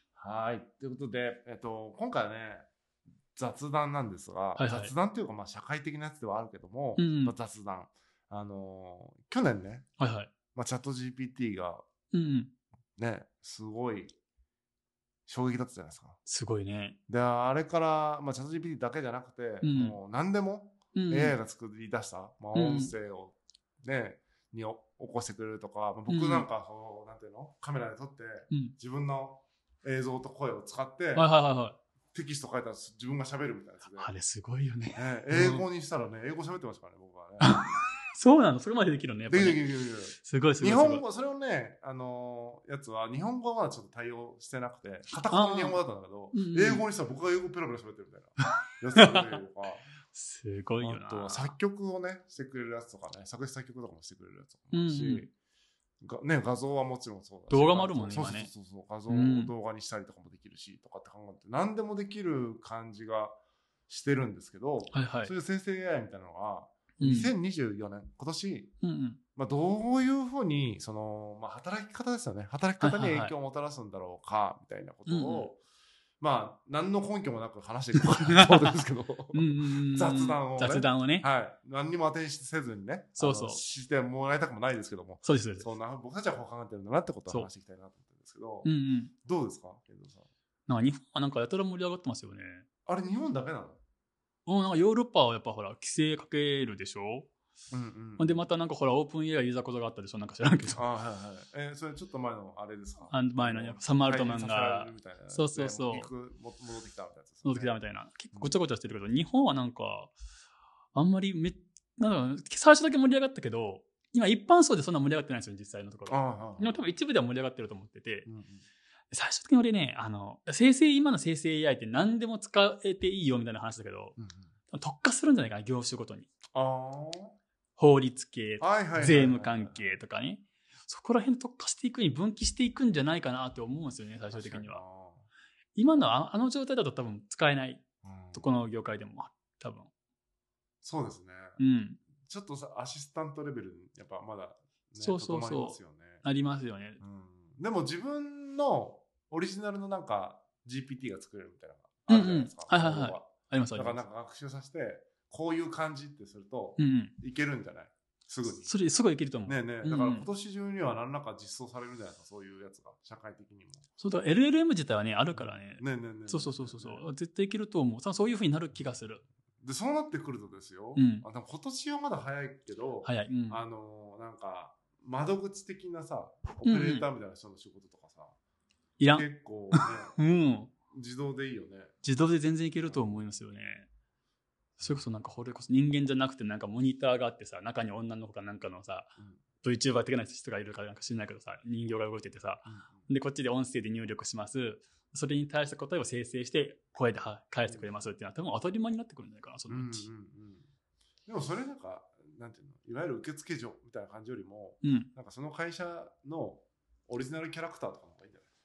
はい。ということで、えっと、今回はね、雑談なんですが、はいはい雑談というか、まあ、社会的なやつではあるけども、うんまあ雑談。あのー去年ね、はいはい。まあ、チャット GPT がうん。ね、すごい衝撃だったじゃないですか。すごいね。で、あれから、まあ、チャット GPT だけじゃなくて、うんもう何でもうん。 AI が作り出した、まあ、うん音声をね、に起こしてくれるとか、まあ、僕なんかそう、なんていうのカメラで撮って、うん自分の映像と声を使って、はいはいはいはテキスト書いたら自分が喋るみたいなやつでい。あれすごいよね。、ねう英ん語にしたらね、英語喋ってましたからね、僕はね。 そうなのそれまでできるのね。やっぱできねるできるできるできすごいする。ご日いすごい。本語、それをね、あのーやつは、日本語はまだちょっと対応してなくて、片言の日本語だったんだけどあーうんう、ん英語にしたら僕が英語ペラペラ喋ってるみたいな。やつが出てくるとかすごいよな。あとは作曲をねしてくれるやつとかね作詞作曲とかもしてくれるやつとかもあるし、がね、画像はもちろんそうだし動画もあるもんねそう今ねそうそうそう画像うをん動画にしたりとかもできるし、とかって考えて何でもできる感じがしてるんですけど、はいはいそう。いう生成 AI みたいなのがうん2024年今年、うんうん。まあ、どういうふうにその、まあ、働き方ですよね働き方はいにはいはい影響をもたらすんだろうかみたいなことを、うんうんまあ何の根拠もなく話していこうかなと思うんですけど。 うんうんうん雑談をね雑談をね。はい。何にも当てにせずにね。そうそうあのしてもらいたくもないですけども。そうですそうです。そんな、僕たちはこう考えてるんだなってことそをう話していきたいなと思ってるんですけどうん、うん。どうですか遠藤さん。なんか日本はなんかやたら盛り上がってますよね。あれ、日本だけなのうん、なんかヨーロッパはやっぱほら、規制かけるでしょうんほんでまたなんかほら、オープン AI いざこざがあったでしょなんか知らんけどあ。はいはい。えーそれちょっと前のあれですかあの前のやっぱサム・アルトマン退が院させられるみたいなそうそうそうでも行くも戻ってきたみたいなやつですよね戻ってきたみたいな、結構ごちゃごちゃしてるけど、日本はなんか、あんまりめ、なんだろう最初だけ盛り上がったけど、今一般層でそんな盛り上がってないんですよ、実際のとこあろ。はいでも多分一部では盛り上がってると思っててう、んうん最終的に俺ね、あの、生成、今の生成 AI って何でも使えていいよみたいな話だけど、うんうん特化するんじゃないかな、業種ごとに。あ法律系ー、はいはいはいはい税務関係とかね。そこら辺特化していくに分岐していくんじゃないかなって思うんですよね、最終的には。。今のああの状態だと多分使えない、確かになうんどこの業界でも、多分。そうですね。うん。ちょっとさ、アシスタントレベルに、やっぱまだね、そうそうそうとどまりますよねありますよね。うんでも自分のオリジナルのなんか GPT が作れるみたいなのがあるじゃないですか。うんうんはいはいはい要はありますあだりからまなんす。か学習させて、こういう感じってするとう、んいけるんじゃないすうぐんに。。それすごいいけると思う。ねえねうえ、んだから今年中には何らか実装されるんじゃないですか、そういうやつが、社会的にも。そうだから LLM 自体はねあるからね。ねえねえねえ。そうそうそうそうそう。絶対いけると思う。多分そういう風になる気がする。で、そうなってくるとですよ、うんあでも今年はまだ早いけど、早い。うん。あのーなんか、窓口的なさ、オペレーターみたいな人の仕事とかさ、いらん。結構ね、うん。自動でいいよね。自動で全然いけると思いますよね。それこそなんかこれこそ人間じゃなくてなんかモニターがあってさ中に女の子かなんかのさ、VTuber 的な人がいるからなんか知らないけどさ人形が動いててさでこっちで音声で入力しますそれに対して答えを生成して声では返してくれますっていうのは多分当たり前になってくるんじゃないかなそうんうんのううち。ん、でもそれなんかなんていうのいわゆる受付嬢みたいな感じよりもうんなんかその会社のオリジナルキャラクターとかの方がいいんじゃない